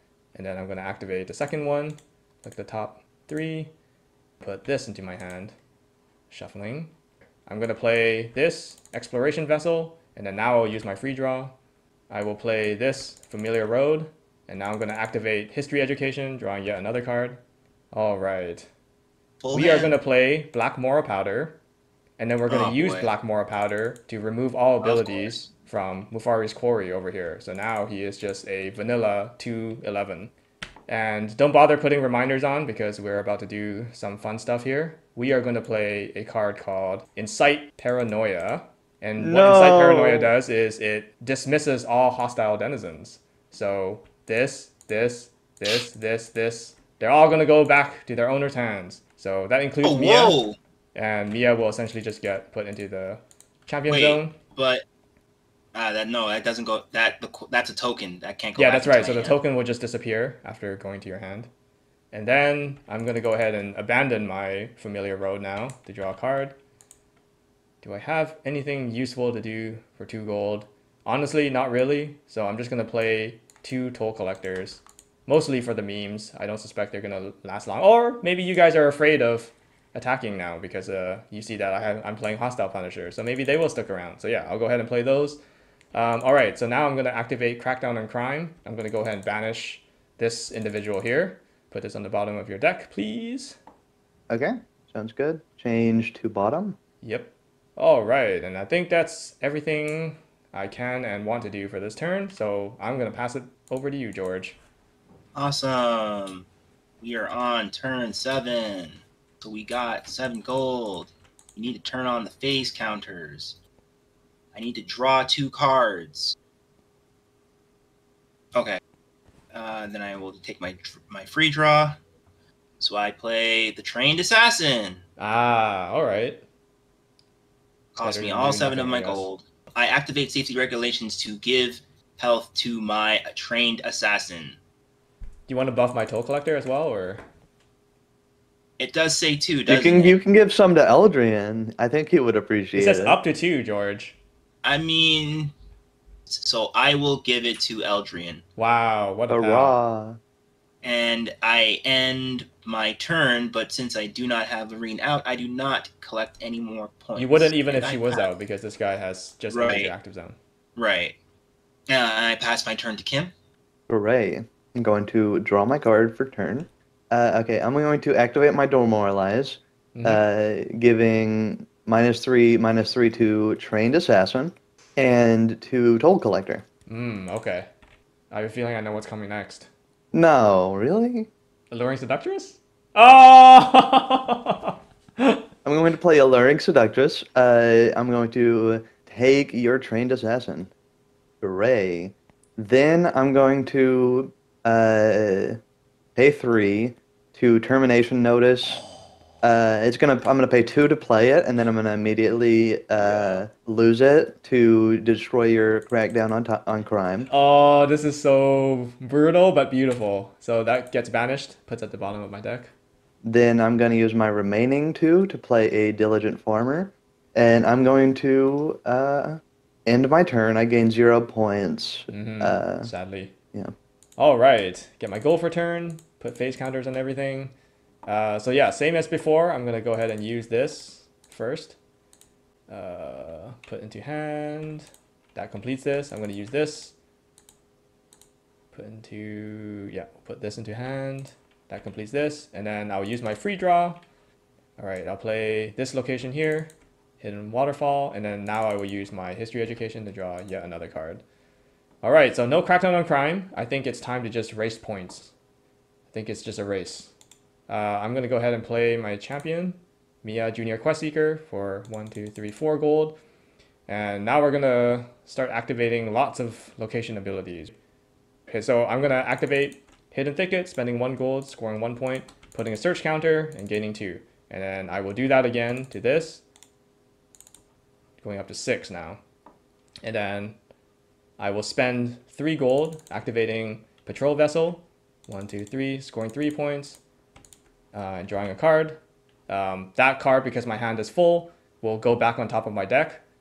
And then I'm going to activate the second one. Look at the top three. Put this into my hand. Shuffling. I'm going to play this Exploration Vessel. And then now I'll use my free draw. I will play this Familiar Road. And now I'm going to activate History Education, drawing yet another card. All right. Full we are going to play Black Mora Powder. And then we're going to Oh, use boy. Black Mora Powder to remove all abilities from Mufari's Quarry over here. So now he is just a vanilla 211. And don't bother putting reminders on because we're about to do some fun stuff here. We are going to play a card called Incite Paranoia. And what Incite Paranoia does is it dismisses all hostile denizens. So this, this, this, this, this, they're all going to go back to their owner's hands. So that includes Oh, Mia. whoa! And Mia will essentially just get put into the champion Wait. zone. But uh, that no, that doesn't go. That the, that's a token that can't go. Yeah, that's right. So my the hand. token will just disappear after going to your hand. And then I'm going to go ahead and abandon my familiar road now to draw a card. Do I have anything useful to do for two gold? Honestly, not really. So I'm just going to play two toll collectors. Mostly for the memes. I don't suspect they're going to last long. Or maybe you guys are afraid of attacking now because uh, you see that I have, I'm playing Hostile Punisher. So maybe they will stick around. So yeah, I'll go ahead and play those. Um, all right, so now I'm going to activate Crackdown on Crime. I'm going to go ahead and banish this individual here. Put this on the bottom of your deck, please. Okay, sounds good. Change to bottom. Yep. All right, and I think that's everything I can and want to do for this turn. So I'm going to pass it over to you, George. Awesome. We are on turn seven. So we got seven gold. We need to turn on the phase counters. I need to draw two cards. Okay. Uh, then I will take my my free draw. So I play the trained assassin. Ah, all right. Cost me all seven of my gold. I activate safety regulations to give health to my trained assassin. Do you want to buff my toll collector as well, or It does say two, You doesn't can it? you can give some to Eldrian. I think he would appreciate It says it. Says up to two, George. I mean, so I will give it to Eldrian. Wow, what a pal. Hurrah! and I end my turn. But since I do not have Lorene out, I do not collect any more points. You wouldn't even And if I she was pass- out because this guy has just entered Right. your active zone. Right. Uh, and I pass my turn to Kim. Hooray! I'm going to draw my card for turn. Uh, okay, I'm going to activate my Demoralize, Mhm. uh, giving minus three, minus three to Trained Assassin, and to Toll Collector. Mm, okay. I have a feeling I know what's coming next. No, really? Alluring Seductress? Oh! I'm going to play Alluring Seductress. Uh, I'm going to take your Trained Assassin. Hooray. Then I'm going to uh, pay three to Termination Notice. Uh, it's gonna. I'm gonna pay two to play it, and then I'm gonna immediately uh, lose it to destroy your crackdown on to- on crime. oh, this is so brutal but beautiful. So that gets banished, puts at the bottom of my deck. Then I'm gonna use my remaining two to play a Diligent Farmer, and I'm going to uh, end my turn. I gain zero points. hmm Uh, Sadly. yeah. All right. Get my goal for turn. Put phase counters and everything. Uh, so yeah, same as before. I'm gonna go ahead and use this first. Uh, put into hand. That completes this. I'm gonna use this. Put into yeah. Put this into hand. That completes this, and then I'll use my free draw. All right. I'll play this location here, hidden waterfall, and then now I will use my history education to draw yet another card. All right, so no crackdown on crime. I think it's time to just race points. I think it's just a race. Uh, I'm gonna go ahead and play my champion, Mia Junior Quest Seeker, for one, two, three, four gold. And now we're gonna start activating lots of location abilities. Okay, so I'm gonna activate Hidden Thicket, spending one gold, scoring one point, putting a search counter, and gaining two. And then I will do that again to this, going up to six now. And then I will spend three gold activating Patrol Vessel. One, two, three, scoring three points. Uh, drawing a card. Um, that card, because my hand is full, will go back on top of my deck.